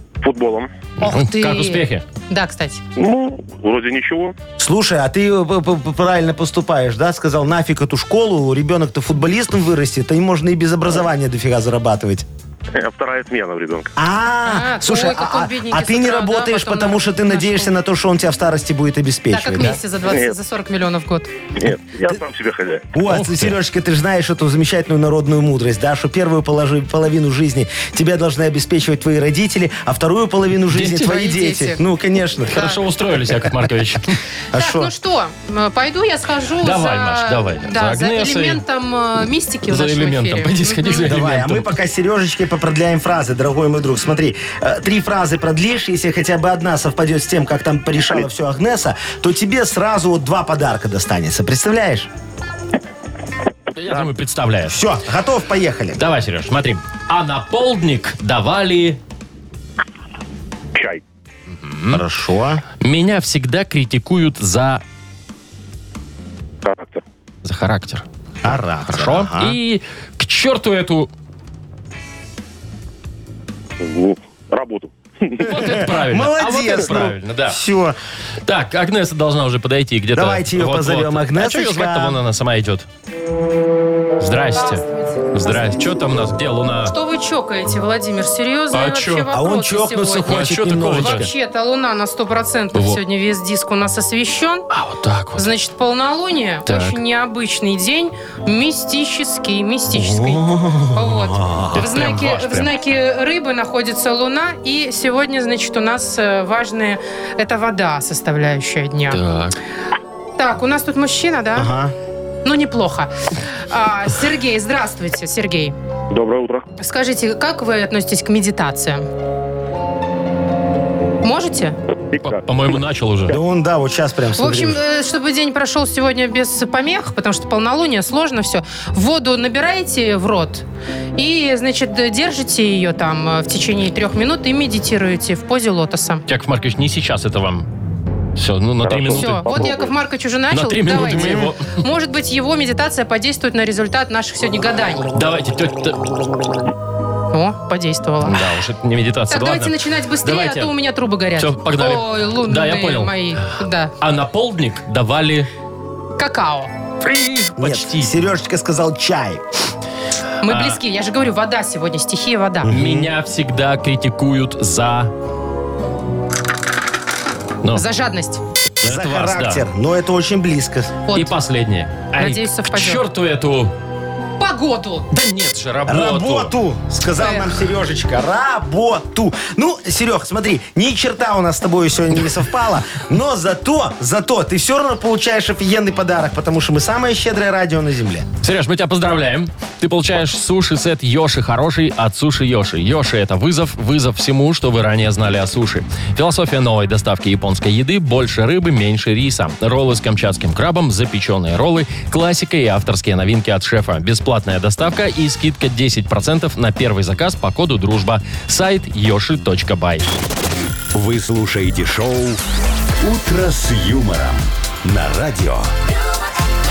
Футболом. Ох ты. Ну, Как успехи? Да, кстати. Ну, вроде ничего. Слушай, а ты э, п- п- правильно поступаешь, да? Сказал, нафиг эту школу, ребенок-то футболистом вырастет, а им можно и без образования дофига зарабатывать. Э, Вторая смена в ребенка. А, А, слушай, ой, какой а- а- бедненький а ты не с утра, да, работаешь, потом потому что ты на надеешься школу. на то, что он тебя в старости будет Да, как обеспечивать, да? Месси за 20, Нет. за 40 миллионов в год. Нет, я сам себе хозяин. Вот, Ух ты. Сережечка, ты же знаешь эту замечательную народную мудрость, да, что первую положи- половину жизни тебе должны обеспечивать твои родители, а вторую половину жизни Дети. Твои твои дети. дети. Ну, конечно. Хорошо устроились, Яков Маркович. А так, шо? ну что, э, пойду я схожу Давай, за... Маш, давай. Да, За за, Агнесой. элементом э, мистики в За нашем элементом. эфире. Пойди сходи за Давай, а мы элементом. пока Сережечке попродляем фразы, дорогой мой друг. Смотри, э, три фразы продлишь, если хотя бы одна совпадет с тем, как там порешала все Агнеса, то тебе сразу вот два подарка достанется. Представляешь? Я думаю, представляешь. Все, готов, поехали. Давай, Сереж, смотри. А на полдник давали... Чай. Хорошо. Меня всегда критикуют за... Характер. За характер. Хорошо. Хорошо? И к черту эту... Ну, Работу. Вот это правильно. Молодец. ну. А вот это правильно, да. Все. Так, Агнеса должна уже подойти где-то. Давайте ее позовем, А что ее Агнесочка. звать-то? Вон она сама идет. Здрасте. Здрасте. Что там у нас? Где луна? Что вы чокаете, Владимир? Серьезно? А вообще чё? А А он вопросы чокнуться сегодня. хочет А чё такого-то? немножечко. Вообще-то луна на 100% Во. сегодня весь диск у нас освещен. А, вот так вот. Значит, полнолуние. Так. Очень необычный день. Мистический, мистический. Это Вот. В прям знаке, ваш в прям. знаке рыбы находится луна, и сегодня, значит, у нас э, важная это вода, составляющая дня. Так. Так, у нас тут мужчина, да? Ага. Ну, неплохо. А, Сергей, здравствуйте, Сергей. Доброе утро. Скажите, как вы относитесь к медитациям? Можете? И По- как? По-моему, начал уже. Да он, да, вот сейчас прям В смотри. общем, э, чтобы день прошел сегодня без помех, потому что полнолуние, сложно все. Воду набираете в рот и, значит, э, держите ее там э, в течение трех минут и медитируете в позе лотоса. Яков Маркович, не сейчас это вам. Все, ну на три Хорошо. минуты. Все, вот попробуй. Яков Маркович уже начал. На три минуты мы Давайте. его... Может быть, его медитация подействует на результат наших сегодня гаданий. Давайте, тетя... О, подействовала. Да, уж это не медитация. Так, да давайте ладно. начинать быстрее, Давайте. а то у меня трубы горят. Всё, погнали. Ой, лунные Да, я понял. мои. Да. А на полдник давали... Какао. Нет, Почти. Сережечка сказал чай. Мы А. близки. Я же говорю, вода сегодня, стихия вода. Меня всегда критикуют за... Ну, За жадность. За это вас, да. характер. Но это очень близко. Вот. И последнее. Ай, Надеюсь, к совпадет. черту эту... По погоду. Да нет же, работу. Работу, сказал нам Сережечка. Работу. Ну, Серег, смотри, ни черта у нас с тобой сегодня не совпало, но зато, зато ты все равно получаешь офигенный подарок, потому что мы самое щедрое радио на земле. Сереж, мы тебя поздравляем. Ты получаешь суши-сет Йоши хороший от Суши Йоши. Йоши – это вызов, вызов всему, что вы ранее знали о суши. Философия новой доставки японской еды – больше рыбы, меньше риса. Роллы с камчатским крабом, запеченные роллы, классика и авторские новинки от шефа. Бесплатная доставка и скидка 10% на первый заказ по коду «Дружба». Сайт yoshi.by. Вы слушаете шоу «Утро с юмором» на радио.